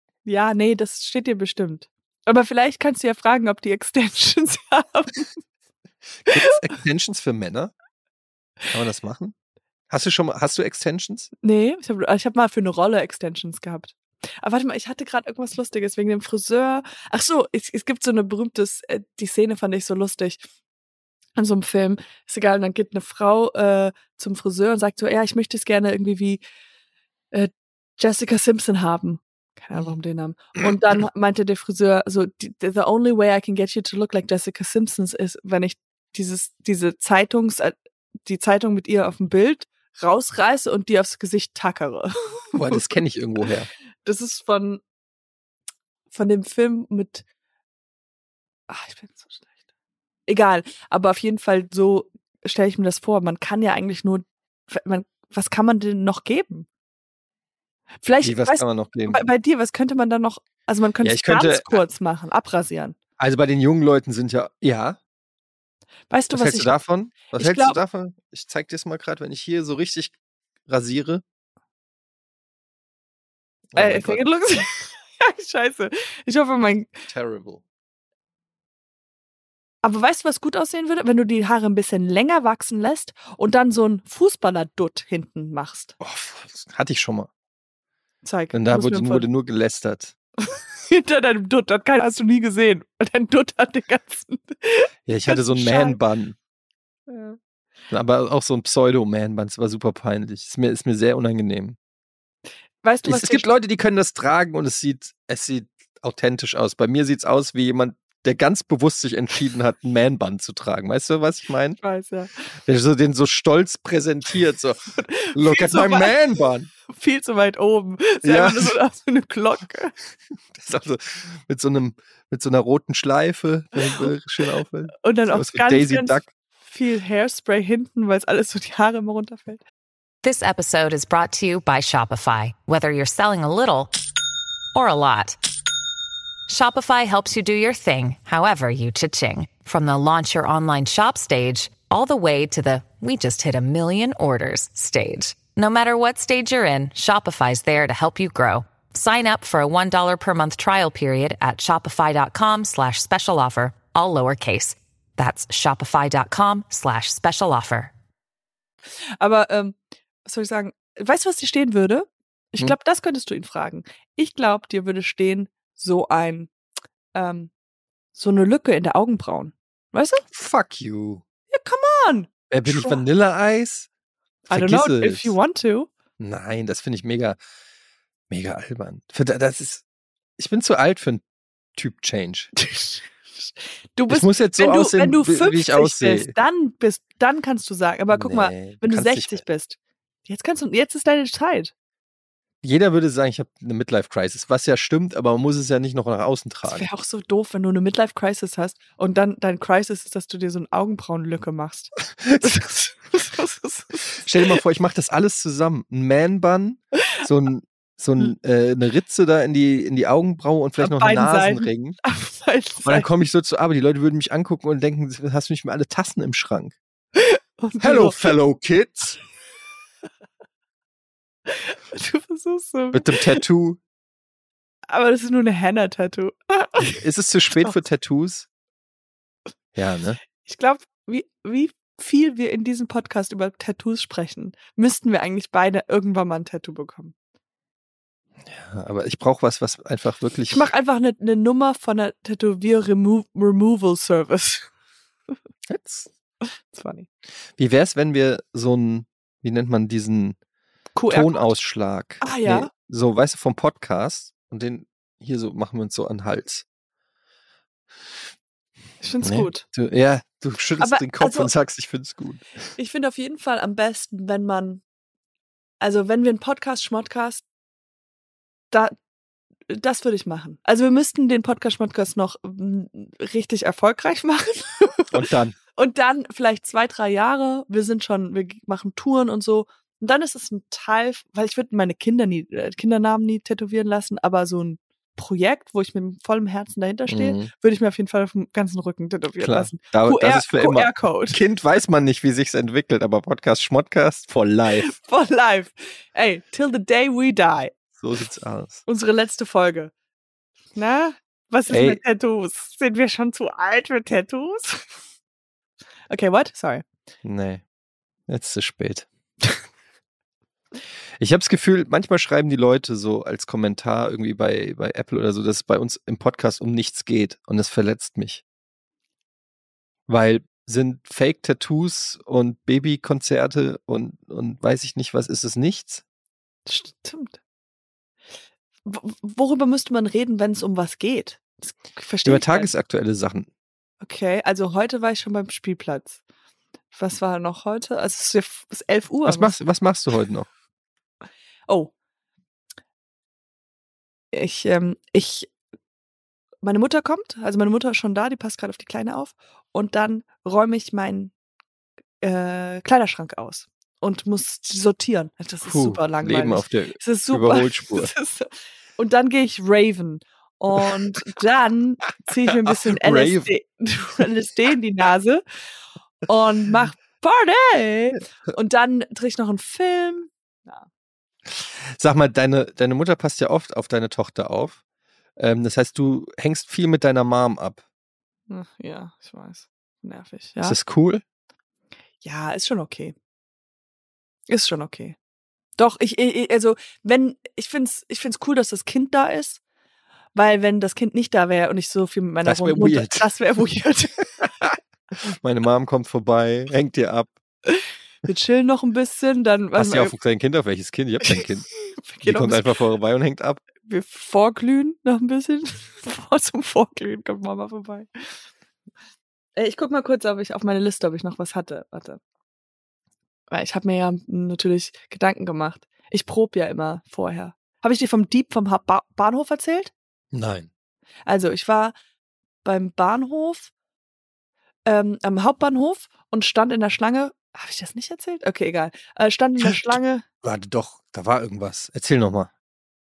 Ja, nee, das steht dir bestimmt. Aber vielleicht kannst du ja fragen, ob die Extensions haben. Gibt es Extensions für Männer? Kann man das machen? Hast du schon mal, hast du Extensions? Nee, ich habe ich hab mal für eine Rolle Extensions gehabt. Aber warte mal, ich hatte gerade irgendwas Lustiges wegen dem Friseur. Ach so, es, es gibt so eine berühmtes, äh, die Szene fand ich so lustig. In so einem Film, ist egal, und dann geht eine Frau äh, zum Friseur und sagt so, ja, ich möchte es gerne irgendwie wie äh, Jessica Simpson haben. Keine Ahnung, warum den Namen. Und dann meinte der Friseur, so, "The- the only way I can get you to look like Jessica Simpsons ist, wenn ich dieses, diese Zeitungs, äh, die Zeitung mit ihr auf dem Bild rausreiße und dir aufs Gesicht tackere. Boah, das kenne ich irgendwoher. Das ist von, von dem Film mit. Ach, ich bin so schlecht. Egal, aber auf jeden Fall so stelle ich mir das vor. Man kann ja eigentlich nur. Man, was kann man denn noch geben? Vielleicht, Wie, was weißt, kann man noch nehmen? bei, bei dir, was könnte man da noch. Also man könnte Ja, es ich könnte- ganz kurz machen, abrasieren. Also bei den jungen Leuten sind ja, ja. Weißt du, Was was hältst ich. du davon? Was ich hältst du glaub- davon? Ich zeig dir es mal gerade, wenn ich hier so richtig rasiere. Oh Äh, mein ich denke, Gott, Lux- ja, scheiße. Ich hoffe, mein. terrible. Aber weißt du, was gut aussehen würde? Wenn du die Haare ein bisschen länger wachsen lässt und dann so einen Fußballer-Dutt hinten machst. Oh, das hatte ich schon mal. Zeig. Denn da muss wurde, mir wurde von- nur gelästert. hinter deinem Dutt, das kann- hast du nie gesehen. Und dein Dutt hat den ganzen. Ja, ich hatte so einen Ganz schade. Man-Bun. Aber auch so ein Pseudo-Man-Bun. Das war super peinlich. Ist mir, ist mir sehr unangenehm. Weißt du, Ich, was es der- gibt Leute, die können das tragen und es sieht, es sieht authentisch aus. Bei mir sieht es aus wie jemand, der ganz bewusst sich entschieden hat, einen Man-Bun zu tragen. Weißt du, was ich meine? ich weiß, ja. Der so den so stolz präsentiert, so Look at so my weit. man bun. Viel zu weit oben. Ist Ja. ja. einfach nur so aus wie eine Glocke. Das ist auch so, mit so einem mit so einer roten Schleife, damit wir schön auffällt. Und dann So auch was wie ganz, Daisy ganz Duck. viel Hairspray hinten, weil es alles so die Haare immer runterfällt. This episode is brought to you by Shopify. Whether you're selling a little or a lot, Shopify helps you do your thing, however you cha-ching. From the launch your online shop stage, all the way to the we just hit a million orders stage. No matter what stage you're in, Shopify's there to help you grow. Sign up for a $1 per month trial period at shopify.com slash special offer, all lowercase. That's shopify.com slash special offer. Aber ähm, was soll ich sagen? Weißt du, was dir stehen würde? Ich Hm? glaube, das könntest du ihn fragen. Ich glaube, dir würde stehen so ein ähm, so eine Lücke in der Augenbrauen. Weißt du? Fuck you. Ja, come on. Wer bin ich Schwa- Vanilleeis? I don't know Vergiss if es. you want to. Nein, das finde ich mega. mega albern. Für, da- das ist, ich bin zu alt für einen Typ-Change. Du Ich bist, muss jetzt so wenn, du, aussehen, wenn du wie, 50 wie ich aussehe. bist, dann bist, dann kannst du sagen. Aber guck mal, Nee, wenn du kannst nicht 60 bist, jetzt kannst du, jetzt ist deine Zeit. Jeder würde sagen, ich habe eine Midlife-Crisis, was ja stimmt, aber man muss es ja nicht noch nach außen Das tragen. wäre auch so doof, wenn du eine Midlife-Crisis hast und dann dein Crisis ist, dass du dir so eine Augenbrauenlücke machst. Stell dir mal vor, ich mache das alles zusammen. Ein Man-Bun, so, ein, so ein, äh, eine Ritze da in die, in die Augenbraue und vielleicht Auf noch einen beiden Seiten. Nasenring. Auf beiden Und dann Seiten. komme ich so zur Arbeit. Die Leute würden mich angucken und denken, hast du nicht mehr alle Tassen im Schrank? Und Hello, du, fellow kids. du versuchst so. Mit dem Tattoo. Aber das ist nur eine Hannah-Tattoo. Ist es zu spät für Tattoos? Ja, ne? Ich glaube, wie, wie viel wir in diesem Podcast über Tattoos sprechen, müssten wir eigentlich beide irgendwann mal ein Tattoo bekommen. Ja, aber ich brauche was, was einfach wirklich. Ich mache einfach eine, eine Nummer von der Tätowier-Removal Service. jetzt. That's funny. Wie wär's, wenn wir so einen, wie nennt man diesen QR Tonausschlag? Ah, ja. so, weißt du, vom Podcast und den hier so machen wir uns so an den Hals. Ich finde es Nee. gut. Du, ja, du schüttelst Aber den Kopf also- und sagst, ich find's gut. Ich finde auf jeden Fall am besten, wenn man, also wenn wir einen Podcast, Schmodcast, da, das würde ich machen. Also wir müssten den Podcast, Schmodcast noch mm, richtig erfolgreich machen. Und dann. Und dann vielleicht zwei, drei Jahre. Wir sind schon, wir machen Touren und so. Und dann ist es ein Teil, weil ich würde meine Kinder nie, äh, Kindernamen nie tätowieren lassen, aber so ein Projekt, wo ich mit vollem Herzen dahinter stehe, Mhm, würde ich mir auf jeden Fall auf dem ganzen Rücken tätowieren klar. lassen. Da, das QR ist für immer. QR-Code Kind weiß man nicht, wie sich's entwickelt, aber Podcast, Schmodcast for life. for life. Ey, till the day we die. So sieht's aus. Unsere letzte Folge. Na, was ist Ey. mit Tattoos? Sind wir schon zu alt für Tattoos? Okay, what? Sorry. Nee, jetzt zu spät. Ich habe das Gefühl, manchmal schreiben die Leute so als Kommentar irgendwie bei, bei Apple oder so, dass es bei uns im Podcast um nichts geht und das verletzt mich. Weil sind Fake-Tattoos und Babykonzerte und, und weiß ich nicht was, ist es nichts? Stimmt. W worüber müsste man reden, wenn es um was geht? Das verstehe Über ich gar tagesaktuelle Sachen. nicht. Okay, also heute war ich schon beim Spielplatz. Was war noch heute? Also es ist, ja f- es ist 11 Uhr. Was machst, was machst du heute noch? Oh. Ich, ähm, ich, meine Mutter kommt, also meine Mutter ist schon da, die passt gerade auf die Kleine auf. Und dann räume ich meinen äh, Kleiderschrank aus und muss sortieren. Das ist Puh, super langweilig. Leben auf der Es ist super. Überholspur. Es ist so- Und dann gehe ich Raven. Und dann ziehe ich mir ein bisschen LSD, LSD in die Nase und mach Party. Und dann drehe ich noch einen Film. Sag mal, deine, deine Mutter passt ja oft auf deine Tochter auf. Ähm, das heißt, du hängst viel mit deiner Mom ab. Ach, Ja, ich weiß. Nervig. Ja, Ist das cool? ja ist schon okay. Ist schon okay. Doch, ich, ich also, wenn, ich finde es ich find's cool, dass das Kind da ist, weil wenn das Kind nicht da wäre und ich so viel mit meiner Das wär Mutter, weird. das wäre weird. Meine Mom kommt vorbei, hängt dir ab. Wir chillen noch ein bisschen, dann Passt weiß ja man- auf ein kleines Kind auf? Welches Kind? Ich hab kein Kind. wir Die gehen noch ein kommt einfach vorbei und hängt ab. bisschen- wir vorglühen noch ein bisschen. Vor zum Vorglühen kommt Mama vorbei. Äh, Ich guck mal kurz, ob ich auf meine Liste, ob ich noch was hatte. Warte. Weil ich habe mir ja natürlich Gedanken gemacht. Ich prob ja immer vorher. Habe ich dir vom Dieb vom Ha- ba Bahnhof erzählt? Nein. Also ich war beim Bahnhof, ähm, am Hauptbahnhof und stand in der Schlange. Habe ich das nicht erzählt? Okay, egal. Äh, stand in der Schlange. Warte doch, da war irgendwas. Erzähl nochmal.